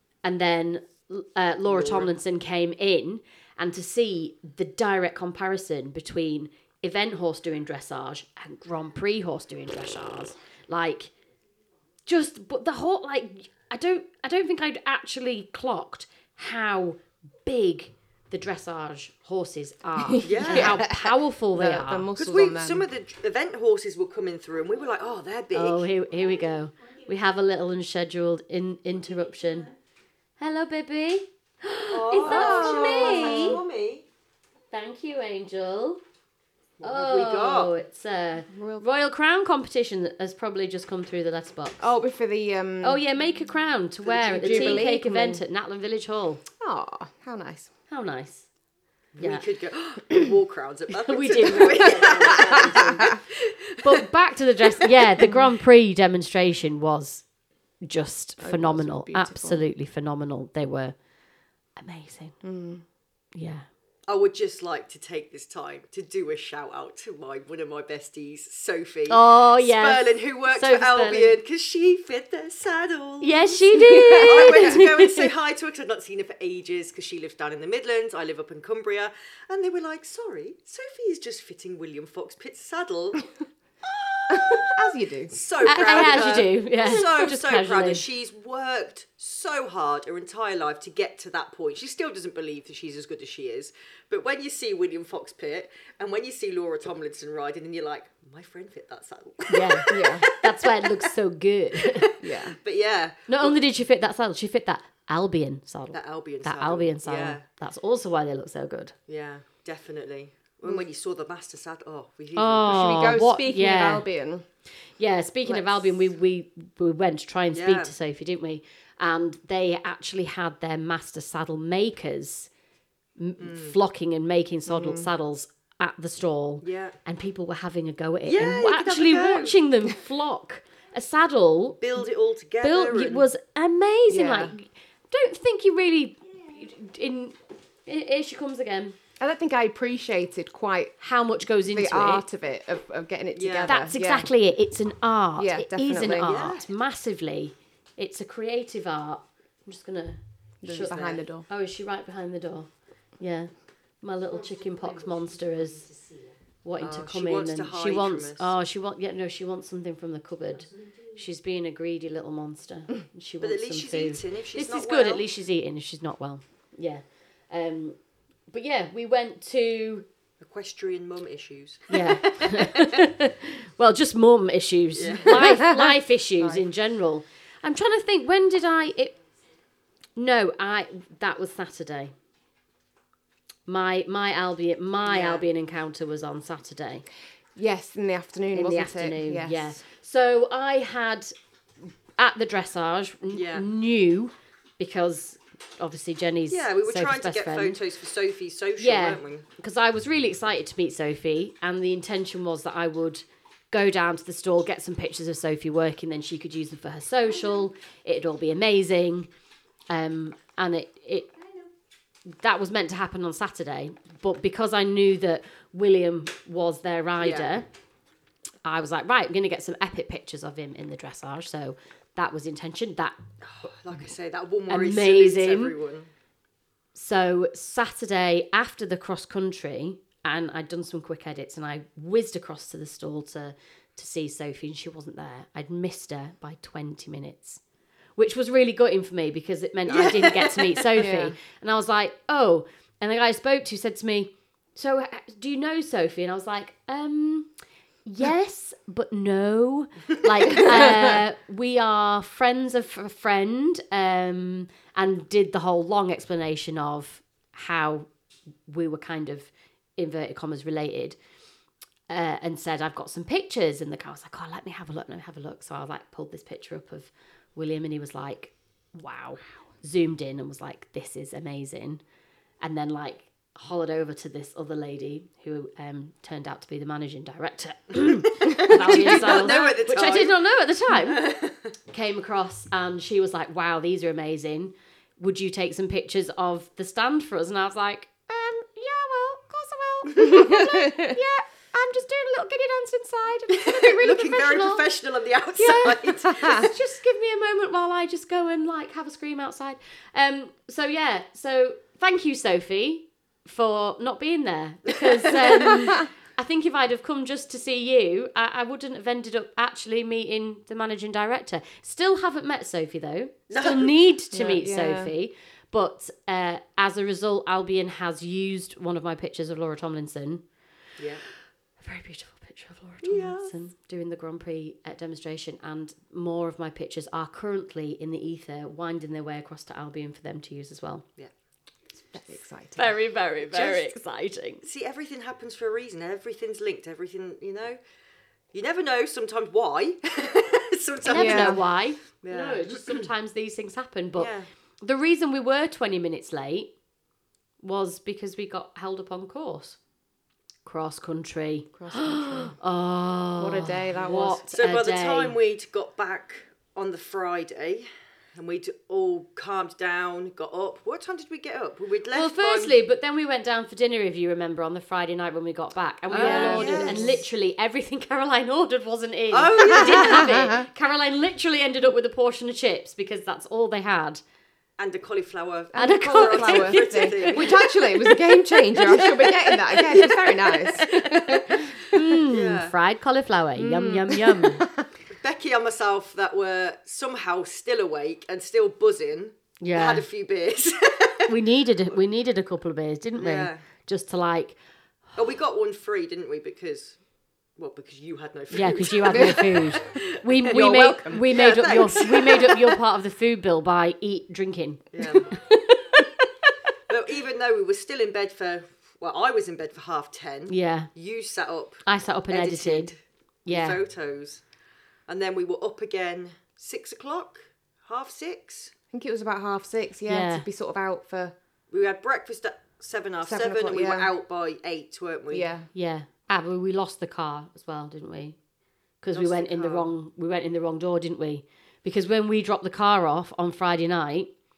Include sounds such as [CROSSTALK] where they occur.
and then uh, Laura Tomlinson came in, and to see the direct comparison between event horse doing dressage and Grand Prix horse doing dressage, like just but the whole like I don't I don't think I'd actually clocked how big the dressage horses are, Yeah. and how powerful they The, are. the muscles Because we um, on them. some of the event horses were coming through, and we were like, "Oh, they're big." Oh, here, here we go. We have a little unscheduled in- interruption. Hello, baby. Is Oh, that me? Mummy. Thank you, Angel. have we got? Oh, it's a Royal, Crown competition that has probably just come through the letterbox. oh, but for the um. Oh, yeah, make a crown to wear at the tea Jubilee cake coming. event at Natland Village Hall. Aw, oh, how nice. How nice. Yeah. We could go [GASPS] war crowds at Badminton. [LAUGHS] we did. but back to the dress. Yeah, the Grand Prix demonstration was just phenomenal. beautiful. Absolutely phenomenal. They were amazing. Yeah. [LAUGHS] I would just like to take this time to do a shout out to my one of my besties, Sophie. Oh, yes. Sperlin, who works Sophie for Sperling. Albion because she fit their saddle. Yes, [LAUGHS] she I did. went to go [LAUGHS] and say hi to her because I'd not seen her for ages because she lives down in the Midlands. I live up in Cumbria. And they were like, sorry, Sophie is just fitting William Fox Pitt's saddle. As you do. So proud of as her. you do, yeah. So, [LAUGHS] Just so proud. casually. And she's worked so hard her entire life to get to that point. She still doesn't believe that she's as good as she is. But when you see William Fox Pitt and when you see Laura Tomlinson riding, and you're like, my friend fit that saddle. [LAUGHS] yeah. Yeah, That's why it looks so good. yeah. but yeah, Not only did she fit that saddle, she fit that Albion saddle. that Albion That saddle. Albion saddle. Yeah, That's also why they look so good. yeah definitely. And when you saw the master saddle, oh, we even Oh, Should we go what- speaking yeah. of Albion? Yeah, speaking of Albion, we, we we went to try and speak Yeah. to Sophie, didn't we? And they actually had their master saddle makers m- Mm. flocking and making saddle saddles at the stall. Yeah. And people were having a go at it Yeah, and you could have a actually go. watching them flock a saddle build it all together. built it and- was amazing. Yeah. Like don't think you really in here she comes again. I don't think I appreciated quite How much goes into the it? art of it, of, of getting it Yeah. together. That's Yeah. exactly it. It's an art. Yeah, it is an definitely. art, massively. It's a creative art. I'm just gonna. She's behind the door. Oh, is she right behind the door? Yeah, my little chicken pox monster is wanting to Oh, she come in, wants and to hide she from wants. us. Oh, she wants. Yeah, no, she wants something from the cupboard. She's being a greedy little [LAUGHS] monster. and She But wants at least some she's food eating. If she's this not is good. well. At least she's eating. If she's not well, yeah. Um, but yeah, we went to equestrian mum issues. yeah. well, just mum issues, life, life [LAUGHS] issues in general. I'm trying to think. When did I? It, no, I that was Saturday. My my Albion my Yeah. Albion encounter was on Saturday Yes, in the afternoon, in the wasn't afternoon. it? Yes. Yeah. So I had at the dressage n- Yeah. knew because obviously Jenny's Yeah, we were Sophie's trying to best get friend photos for Sophie's social, yeah, weren't we? because I was really excited to meet Sophie, and the intention was that I would go down to the store, get some pictures of Sophie working, then she could use them for her social. It'd all be amazing, um, and it it that was meant to happen on Saturday, but because I knew that William was their rider, Yeah. I was like, right, I'm going to get some epic pictures of him in the dressage. So that was intention. That Like I say, that one where he Amazing. salutes everyone. so Saturday after the cross country, and I'd done some quick edits, and I whizzed across to the stall to to see Sophie, and she wasn't there. I'd missed her by twenty minutes, which was really gutting for me because it meant I didn't get to meet Sophie, Yeah. and I was like, oh. And the guy I spoke to said to me, "So, h- do you know Sophie?" And I was like, um. Yes, but no. Like uh, we are friends of a friend, um, and did the whole long explanation of how we were kind of inverted commas related, uh, and said I've got some pictures, and the guy was like, "Oh, let me have a look, let me have a look." So I like pulled this picture up of William, and he was like, "Wow," zoomed in and was like, "This is amazing," and then like hollered over to this other lady who um, turned out to be the managing [LAUGHS] director. [LAUGHS] About the inside know of at the Which I did time. not know at the time. [LAUGHS] Came across and she was like, "Wow, these are amazing. Would you take some pictures of the stand for us?" And I was like, "Um, yeah, well, of [LAUGHS] course I will. yeah, I'm just doing a little giddy dance inside. I'm just gonna be really Looking very professional. professional on the [LAUGHS] outside. just, just give me a moment while I just go and like have a scream outside. Um. So yeah. So thank you, Sophie, for not being there because um, I think if I'd have come just to see you, I, I wouldn't have ended up actually meeting the managing director. Still haven't met Sophie though. Still need to meet yeah. Sophie. But uh, as a result, Albion has used one of my pictures of Laura Tomlinson yeah. a very beautiful picture of Laura Tomlinson doing the Grand Prix uh, demonstration, and more of my pictures are currently in the ether, winding their way across to Albion for them to use as well. Yeah. Exciting. Very, very, very exciting. See, everything happens for a reason. Everything's linked. Everything, you know. You never know sometimes why. [LAUGHS] sometimes I never Yeah. know why. Yeah. No, it's just sometimes these things happen. But Yeah. the reason we were 20 minutes late was because we got held up on course. Cross country. Cross country. [GASPS] Oh, What a day that was. what So a by the day. time we'd got back on the Friday and we'd all calmed down, got up. What time did we get up? We'd left. Well, by- firstly, but then we went down for dinner, if you remember, on the Friday night when we got back, and we all Oh, ordered, and yes. literally everything [LAUGHS] Caroline ordered wasn't in. Oh, yeah. [LAUGHS] Didn't have [LAUGHS] it. Caroline literally ended up with a portion of chips because that's all they had. and a cauliflower. And a Flower [LAUGHS] cauliflower. Pretty thing. [LAUGHS] thing. Which actually was a game changer. I shall be getting that again. It was very nice. Yeah. Fried cauliflower. Mm. Yum, yum, yum. [LAUGHS] Becky and myself that were somehow still awake and still buzzing. Yeah. Had a few beers. [LAUGHS] we needed it. We needed a couple of beers, didn't we? Yeah. Just to like, oh, we got one free, didn't we? Because, well, because you had no food. yeah, because you had [LAUGHS] no food. We, we You're made welcome. we made Yeah, up your thanks. we made up [LAUGHS] your part of the food bill by eat drinking. [LAUGHS] Yeah. but even though we were still in bed for, well, I was in bed for half ten. Yeah, You sat up, I sat up and edited. edited Yeah, photos, and then we were up again six o'clock, half six. I think it was about half six, yeah, Yeah. to be sort of out for We had breakfast at seven, half Seven seven, o'clock, and we were yeah. out by eight, weren't we? yeah. Yeah. Ah, but we lost the car as well, didn't we? Because we Lost went the in the car. wrong we went in the wrong door, didn't we? Because when we dropped the car off on Friday night,